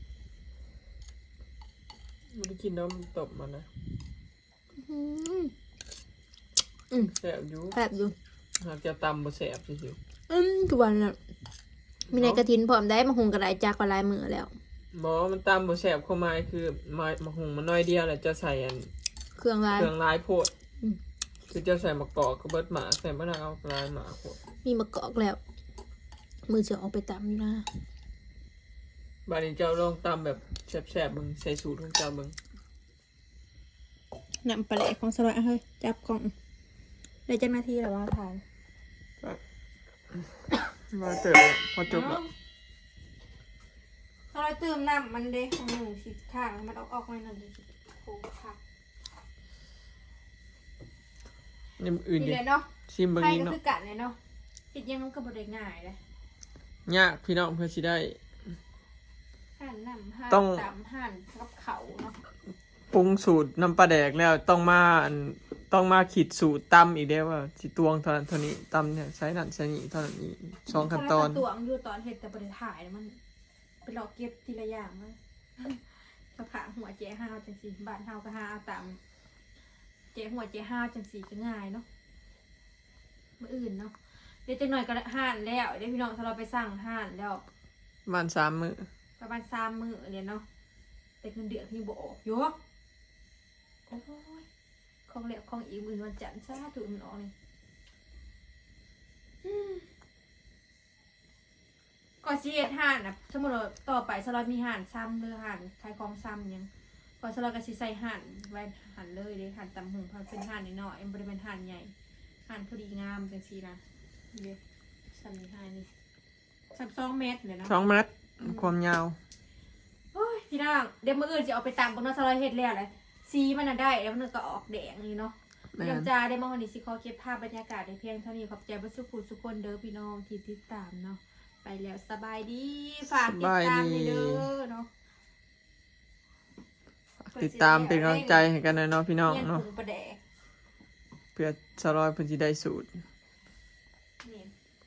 มันได้กินน้ำตบมันนะอืมแซ่บอยู่แซ่บอยู่หากจะตำบ่แซ่บซื่ออืมทุกวันน่ะมีในกระถินพร้อมได้มาหุงกระไรจากกระไรมือแล้วๆบ่มันตำบ่แซ่บเข้ามาคือมามาหุงมันน้อยเดียวแหละจะใส่อันเครื่องลายเครื่องลายโพดอืม คือจะใส่มะกอกกับเบิดหมาใส่มะนาวลายหมาโพดมีมะกอกแล้ว มือจะออกไปตำอยู่นะบาดนี้เจ้าลองตำแบบแซ่บๆเบิ่งใส่สูตรของเจ้าเบิ่งนำปลาแดกของสลอยเฮ้ยจับกล่องได้จังนาทีแล้วว่าทานมาเติบพอจบแล้วสลอยเติมน้ำมันเด้ของหนึ่งสิข้างมันเอาออกมาหนึ่งสิโค้งค่ะ นี่อื่นนี่ดิเลยเนาะชิมเบิ่งใครอีกก็เนาะคือกันเลยเนาะคิดยังมันก็บ่ได้ง่ายเลยยากพี่น้องเพื่อสิได้ หั่นน้ำหั่นต้อง ตำหั่นกับเขาเนาะปรุงสูตรน้ำปลาแดกแล้วต้องมาอันต้องมาขีดสูตรตำอีกเด้อว่าสิตวงเท่านั้นเท่านี้ตำเนี่ยใช้นั่นใช้นี่เท่านั้นอีกสองขั้นตอนสลยก็ตวงอยู่ตอนเห็ดแต่บ่ได้ถ่ายแล้วมันไปรอเก็บทีละอย่างเลยกระผาหัวเจ๊ห้าวจังสีบ้านเฮาก็ห้าวตามเจ๊หัวเจ๊ห้าวจังสีก็ง่ายเนาะมื่ออื่นเนาะเดี๋ยวจังหน่อยก็ห่านแล้วเดี๋ยวพี่น้องถ้าเราไปสั่งห่านแล้วมันสามมือประมาณสามมื้อเนี่ยเนาะแต่เงินเดือนพี่บออกโยกโอ้ยของเหลวของอีกมือวันจันทร์ซาถูกมันออกนี่อืมก่อนสิเฮ็ดห่านอะสมมติว่าต่อไปสล็อตมีห่านซ้ำหรือห่านขายของซ้ำหยังก่อนสล็อตก็สิใส่ห่านไว้ ห่านเลยเด้ห่านตำหึงเพราะเป็นห่านน้อยๆมันบ่ได้เป็นห่านใหญ่ห่านพอดีงามจังซี่นะนี่เด้ซ้ำนี่ห่านนี่ซ้ำสองเมตรเลยเนาะสองเมตรความยาวโอ้ยพี่น้องเดี๋ยวมื้ออื่นจะเอาไปตำบนนอสลอยเฮ็ดแล้วเลยสีมันน่ะได้แล้วมันก็ออกแดงนี่เนาะแม่เดี๋ยนวจ้าได้มาวันนี้สิขอเก็บภาพบรรยากาศในเพียงเท่านี้ขอบใจบ่สุขุสุคนเด้อพี่น้องที่ติดตามเนาะไปแล้วสบายดีฝากติดตามด้วยเด้อเนาะ ติดตามเป็นกำลังใจให้กันหน่อยเนาะพี่น้องเมียนเนาะปรุงประแดกเพื่อสลอยเพิ่นสิได้สูตรนี่